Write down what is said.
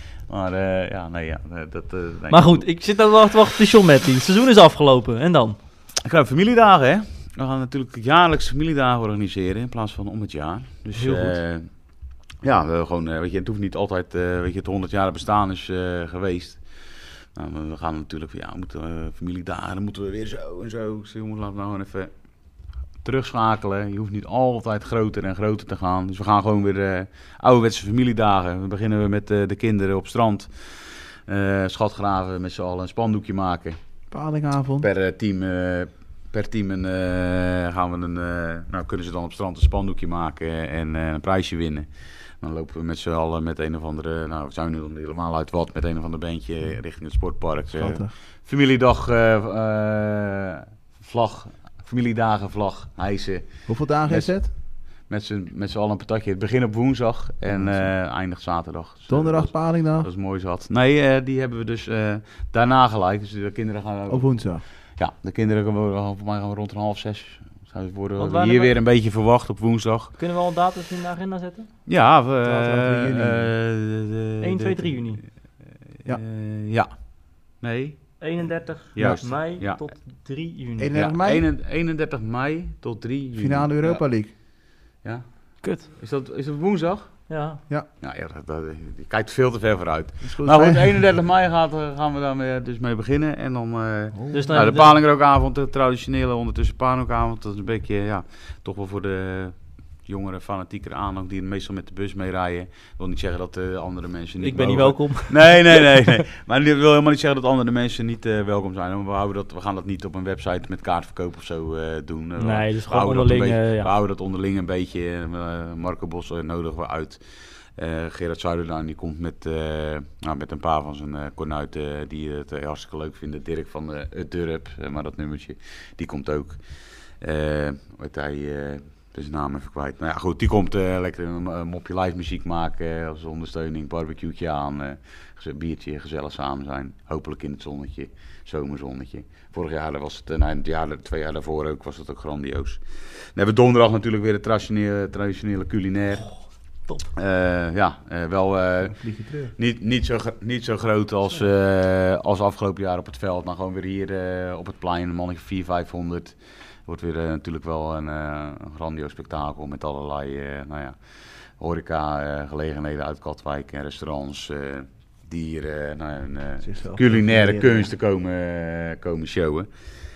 Maar eh, ja, nee, ja, eh, dat... eh, nee. Maar goed, ik zit al te wachten op John Matty. Het seizoen is afgelopen. En dan? Ik ga familiedagen, hè. We gaan natuurlijk jaarlijks familiedagen organiseren in plaats van om het jaar. Dus, Heel goed. eh, ja, we gewoon, eh, weet je, het hoeft niet altijd, eh, weet je, het 100 jaar bestaan is eh, geweest. Nou, we- we gaan natuurlijk van, ja, we moeten eh, familiedagen, dan moeten we weer zo en zo. Ik zeg, jongens, laten we nou gewoon even terugschakelen. Je hoeft niet altijd groter en groter te gaan. Dus we gaan gewoon weer eh, ouderwetse familiedagen. We beginnen we met eh, de kinderen op strand. eh schatgraven met z'n allen, een spandoekje maken Palingavond. per eh, team, eh, per team een, eh, gaan we een, eh, nou kunnen ze dan op het strand een spandoekje maken en eh, een prijsje winnen. Dan lopen we met z'n allen met een of andere, nou we zijn nu nog niet helemaal uit wat, met een of ander bandje richting het sportpark. Eh, Schattig. familiedag, eh, eh, vlag, familiedagen vlag, hijsen. Hoeveel dagen is Yes. het? Met z'n met z'n allen een patatje. Het begin op woensdag en eh eindigt zaterdag. Dus, eh, Donderdag dat is- Palingdag Dat is mooi zat. Nee, eh, die hebben we dus eh, daarna gelijk. Dus de kinderen gaan of woensdag? ja, de kinderen komen wel- volgens mij gaan we rond een half zes. Zou het worden Want we wanneer- hier weer een beetje verwacht op woensdag. Kunnen we al een datum in de agenda zetten? Ja, we, Zaterdag 3 juni. eh, de- de- 1, 2, de- 3 juni. Ja. Eh, ja. Nee. 31 Juist, mei ja. tot 3 juni. 31 Ja, mei? 1 31 mei tot 3 juni. Finale Europa League. Ja. Ja. Kut. Is, dat, is dat woensdag? Ja. Nou ja, dat, dat- je kijkt veel te ver vooruit. Is goed, nou goed, hè? 31 mei gaat, eh, gaan we daar mee- dus mee beginnen. En dan... eh, Dus dan Nou, de dan- Palingrookavond, de traditionele ondertussen Palingrookavond, dat is een beetje, ja, toch wel voor de jongere, fanatiekere aanhang die meestal met de bus meerijden. Dat wil niet zeggen dat de andere mensen niet ik ben niet mogen. welkom. Nee, nee, nee, nee. Maar dat wil helemaal niet zeggen dat andere mensen niet eh, welkom zijn. We, houden dat, we gaan dat niet op een website met kaartverkoop of zo eh, doen. Eh, we- Nee, dus we gewoon houden dat een onderling, beetje- eh, ja. We houden dat onderling een beetje. eh, Marco Bos eh, nodigen we uit. Eh, Gerard Zuiderlaan die komt met, eh, nou, met een paar van zijn eh kornuiten die het eh, hartstikke leuk vinden. Dirk van eh, het Durp, eh, maar dat nummertje, die komt ook. Eh wat hij, eh, ik ben zijn naam even kwijt. Nou ja, goed, die komt eh, lekker een een mopje live muziek maken eh, als ondersteuning. Barbecue'tje aan, eh, geze- biertje, gezellig samen zijn. Hopelijk in het zonnetje, zomerzonnetje. Vorig jaar was het, eh, nee, het jaar, twee jaar daarvoor ook, was het ook grandioos. Dan hebben we donderdag natuurlijk weer het traditionele, traditionele culinair. top. Eh, ja, eh, wel eh, Dan Vlieg je terug. niet, niet, zo, gro- niet zo groot als, eh, als afgelopen jaar op het veld. Maar gewoon weer hier eh, op het plein, een mannetje 4 500. Wordt weer eh, natuurlijk wel een, eh, een grandioos spektakel met allerlei eh nou ja, horeca-gelegenheden uit Katwijk en restaurants, eh, dieren, nou ja, een, eh, Zichzelf culinaire presenteren. kunsten komen, eh, komen showen.